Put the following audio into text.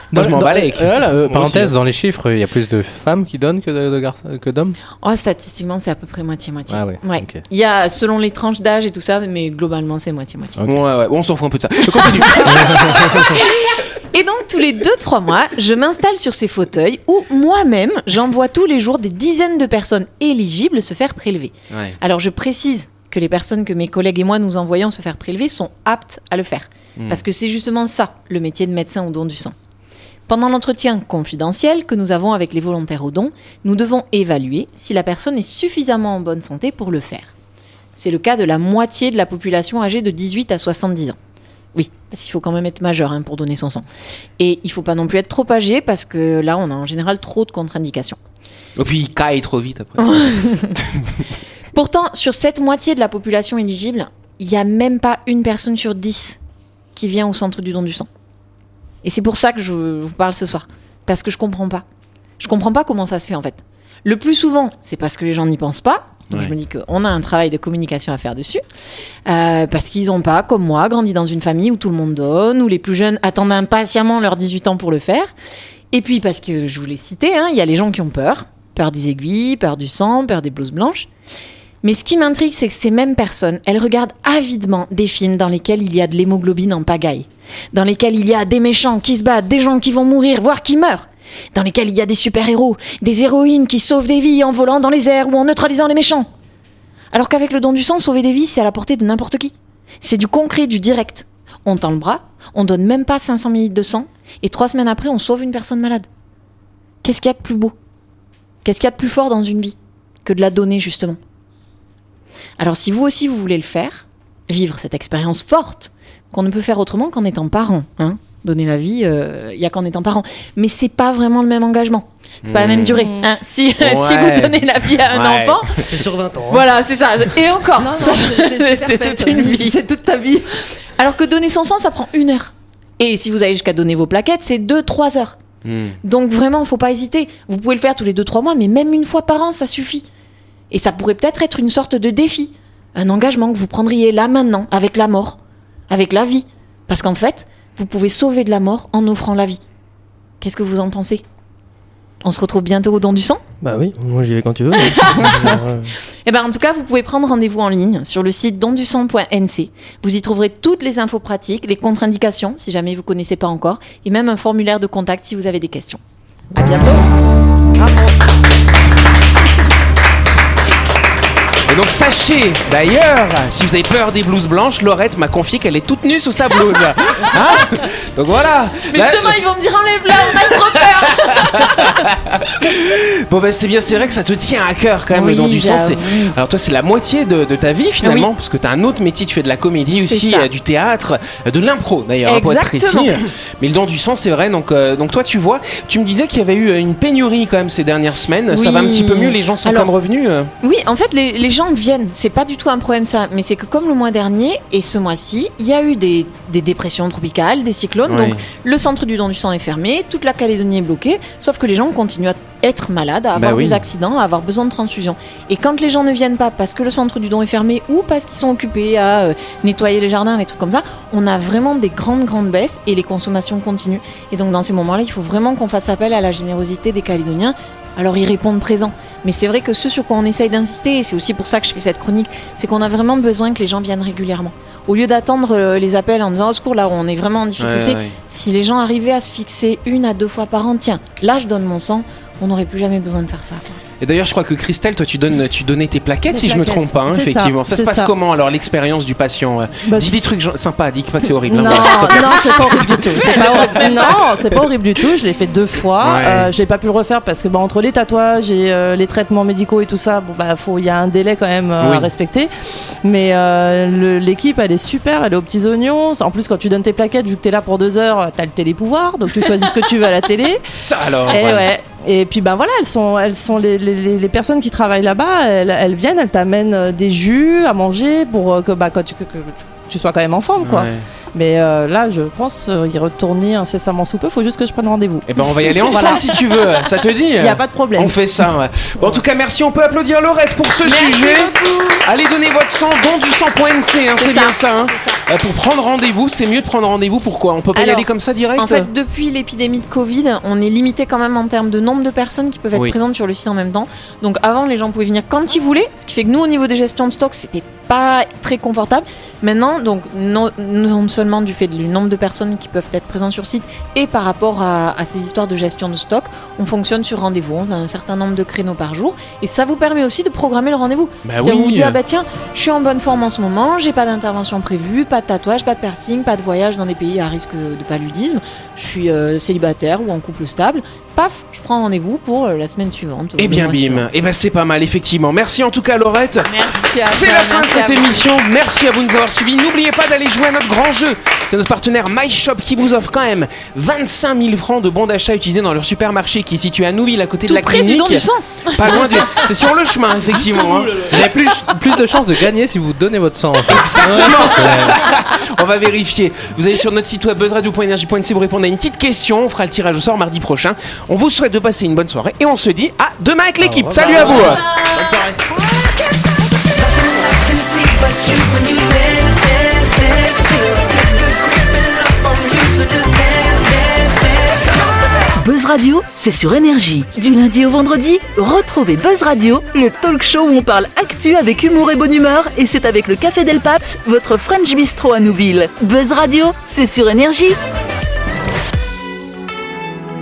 Moi, je Dans- m'en dans- bats les couilles. euh, voilà, euh, Moi aussi. parenthèse, dans les chiffres, il y a plus de femmes qui donnent que de, de garçons que d'hommes. Oh, statistiquement, c'est à peu près moitié-moitié. Ah ouais, ok. Il y a selon les tranches d'âge et tout ça, mais globalement, c'est moitié-moitié. Ok. Ouais, ouais, on s'en fout un peu de ça. Je Continue. Et donc, tous les 2-3 mois, je m'installe sur ces fauteuils où moi-même, j'envoie tous les jours des dizaines de personnes éligibles se faire prélever. Ouais. Alors, je précise que les personnes que mes collègues et moi nous envoyons se faire prélever sont aptes à le faire. Parce que c'est justement ça, le métier de médecin au don du sang. Pendant l'entretien confidentiel que nous avons avec les volontaires au don, nous devons évaluer si la personne est suffisamment en bonne santé pour le faire. C'est le cas de la moitié de la population âgée de 18 à 70 ans. Oui, parce qu'il faut quand même être majeur hein, pour donner son sang. Et il faut pas non plus être trop âgé parce que là, on a en général trop de contre-indications. Et puis, il caille trop vite après. Pourtant, sur cette moitié de la population éligible, il n'y a même pas une personne sur dix qui vient au centre du don du sang. Et c'est pour ça que je vous parle ce soir. Parce que je comprends pas. Je comprends pas comment ça se fait en fait. Le plus souvent, c'est parce que les gens n'y pensent pas. Donc Ouais. Je me dis qu'on a un travail de communication à faire dessus. Euh, parce qu'ils n'ont pas, comme moi, grandi dans une famille où tout le monde donne, où les plus jeunes attendent impatiemment leurs 18 ans pour le faire. Et puis parce que je vous l'ai cité, hein, il y a les gens qui ont peur. Peur des aiguilles, peur du sang, peur des blouses blanches. Mais ce qui m'intrigue, c'est que ces mêmes personnes, elles regardent avidement des films dans lesquels il y a de l'hémoglobine en pagaille, dans lesquels il y a des méchants qui se battent, des gens qui vont mourir, voire qui meurent, dans lesquels il y a des super-héros, des héroïnes qui sauvent des vies en volant dans les airs ou en neutralisant les méchants. Alors qu'avec le don du sang, sauver des vies, c'est à la portée de n'importe qui. C'est du concret, du direct. On tend le bras, on donne même pas 500 ml de sang, et trois semaines après, on sauve une personne malade. Qu'est-ce qu'il y a de plus beau Qu'est-ce qu'il y a de plus fort dans une vie que de la donner, justement alors si vous aussi vous voulez le faire, vivre cette expérience forte qu'on ne peut faire autrement qu'en étant parent, hein. Donner la vie, euh, il y a qu'en étant parent. Mais c'est pas vraiment le même engagement. C'est pas la même durée. hein. Si, si vous Hmm. Ouais. donnez la vie à un Ouais. enfant, C'est sur 20 ans. hein. voilà, c'est ça. Et encore, Non, non, ça- c'est- c'est- c'est c'est toute perpète. une vie. C'est toute ta vie. Alors que donner son sang, ça prend une heure. Et si vous allez jusqu'à donner vos plaquettes, c'est deux, trois heures. Hmm. Donc vraiment, faut pas hésiter. Vous pouvez le faire tous les 2-3 mois, mais même une fois par an, ça suffit. Et ça pourrait peut-être être une sorte de défi, un engagement que vous prendriez là maintenant, avec la mort, avec la vie. Parce qu'en fait, vous pouvez sauver de la mort en offrant la vie. Qu'est-ce que vous en pensez On se retrouve bientôt au don du sang Bah oui, moi j'y vais quand tu veux. euh, Eh ben, en tout cas, vous pouvez prendre rendez-vous en ligne sur le site dondusang.nc. Vous y trouverez toutes les infos pratiques, les contre-indications si jamais vous connaissez pas encore, et même un formulaire de contact si vous avez des questions. À bientôt. Et Donc sachez d'ailleurs, si vous avez peur des blouses blanches, Laurette m'a confié qu'elle est toute nue sous sa blouse. Hein Donc voilà. Mais Là- justement, ils vont me dire enlève-la, on a trop peur. Bon ben c'est bien, c'est vrai que ça te tient à cœur quand même Oui, dans du sens. c'est- j'avoue. Alors toi c'est la moitié de, de ta vie finalement, parce que t'as un autre métier, tu fais de la comédie C'est aussi, ça. euh, du théâtre, euh, de l'impro d'ailleurs, hein, pour être précis. Exactement. Mais le don du sens c'est vrai, donc, euh, donc toi tu vois, tu me disais qu'il y avait eu euh, une pénurie quand même ces dernières semaines, ça Oui. va un petit peu mieux, les gens sont Alors- quand même revenus. euh. Oui, en fait, les, les gens viennent. C'est pas du tout un problème ça, mais c'est que comme le mois dernier et ce mois-ci, il y a eu des, des dépressions tropicales, des cyclones. Oui. oh, Donc le centre du don du sang est fermé, toute la Calédonie est bloquée. Sauf que les gens continuent à être malades, à avoir Bah oui. des accidents, à avoir besoin de transfusion. Et quand les gens ne viennent pas parce que le centre du don est fermé ou parce qu'ils sont occupés à euh, nettoyer les jardins, les trucs comme ça, on a vraiment des grandes grandes baisses et les consommations continuent. Et donc dans ces moments-là, il faut vraiment qu'on fasse appel à la générosité des Calédoniens. Alors ils répondent présents. Mais c'est vrai que ce sur quoi on essaye d'insister, et c'est aussi pour ça que je fais cette chronique, c'est qu'on a vraiment besoin que les gens viennent régulièrement. Au lieu d'attendre euh, les appels en disant au secours, là on est vraiment en difficulté, si les gens arrivaient à se fixer une à deux fois par an, tiens, là je donne mon sang, on n'aurait plus jamais besoin de faire ça. Et d'ailleurs je crois que Christelle, toi tu, donnes, tu donnais tes plaquettes Mes si je me plaquettes. trompe pas, hein, C'est ça, effectivement. Ça, se c'est passe ça. comment alors l'expérience du patient euh Bah, Dis des trucs gen- sympas, dis pas que c'est horrible. Non, hein, non, voilà, ça- c'est pas horrible du tout. C'est pas horrible. Non, c'est pas horrible du tout. Je l'ai fait deux fois. Ouais. Euh, j'ai pas pu le refaire parce que bah, entre les tatouages et euh, les traitements médicaux et tout ça, bon bah faut, il y a un délai quand même euh, Oui. à respecter. Mais euh, le- l'équipe, elle est super. Elle est aux petits oignons. En plus, quand tu donnes tes plaquettes, vu que t'es là pour deux heures, t'as le télépouvoir, donc tu choisis ce que tu veux à la télé. Ça alors Et voilà. Eh ouais. Et puis ben voilà, elles sont, elles sont les, les- les- les personnes qui travaillent là-bas, elles, elles viennent, elles t'amènent euh, des jus à manger pour euh, que bah quand tu, que- que tu sois quand même en forme quoi. Ouais. Mais euh, là, je pense euh, y retourner incessamment sous peu. Faut juste que je prenne rendez-vous. Eh ben on va y aller ensemble Voilà. si tu veux, ça te dit Il n'y a pas de problème. On fait ça. ouais. Bon, en tout cas, merci. On peut applaudir Laurette pour ce sujet. Allez donner votre sang, don du sang.nc, hein, C'est c'est ça, bien ça. hein. Euh, pour prendre rendez-vous, c'est mieux de prendre rendez-vous. Pourquoi On peut pas y Alors, aller comme ça direct En fait, depuis l'épidémie de Covid, on est limité quand même en termes de nombre de personnes qui peuvent être Oui. présentes sur le site en même temps. Donc avant, les gens pouvaient venir quand ils voulaient, ce qui fait que nous, au niveau des gestions de stock, c'était pas très confortable. Maintenant, donc non, non seulement du fait du nombre de personnes qui peuvent être présentes sur site et par rapport à, à ces histoires de gestion de stock, on fonctionne sur rendez-vous. On a un certain nombre de créneaux par jour et ça vous permet aussi de programmer le rendez-vous. Bah Si on vous dit, ah bah tiens, je suis en bonne forme en ce moment, j'ai pas d'intervention prévue, pas de tatouage, pas de piercing, pas de voyage dans des pays à risque de paludisme, je suis euh, célibataire ou en couple stable, paf, je prends rendez-vous pour euh, la semaine suivante. Eh le bien, mois bim. Eh ben, c'est pas mal, effectivement. Merci en tout cas, Laurette. Merci à C'est toi, la fin de merci à cette vous. émission. Merci à vous de nous avoir suivis. N'oubliez pas d'aller jouer à notre grand jeu. C'est notre partenaire MyShop qui vous offre quand même 25 000 francs de bons d'achat utilisés dans leur supermarché qui est situé à Nouville à côté Tout de la près du clinique. don du sang Pas loin du. C'est sur le chemin, effectivement. hein. Vous avez plus, plus de chances de gagner si vous donnez votre sang. en fait. On va vérifier. Vous allez sur notre site web buzzradio.energie.nc pour répondre à une petite question. On fera le tirage au sort mardi prochain. On vous souhaite de passer une bonne soirée et on se dit à demain avec l'équipe. Salut à vous. Buzz Radio, c'est sur énergie. Du lundi au vendredi, retrouvez Buzz Radio, le talk show où on parle actu avec humour et bonne humeur. Et c'est avec le Café Del Paps, votre French Bistro à Nouville. Buzz Radio, c'est sur énergie.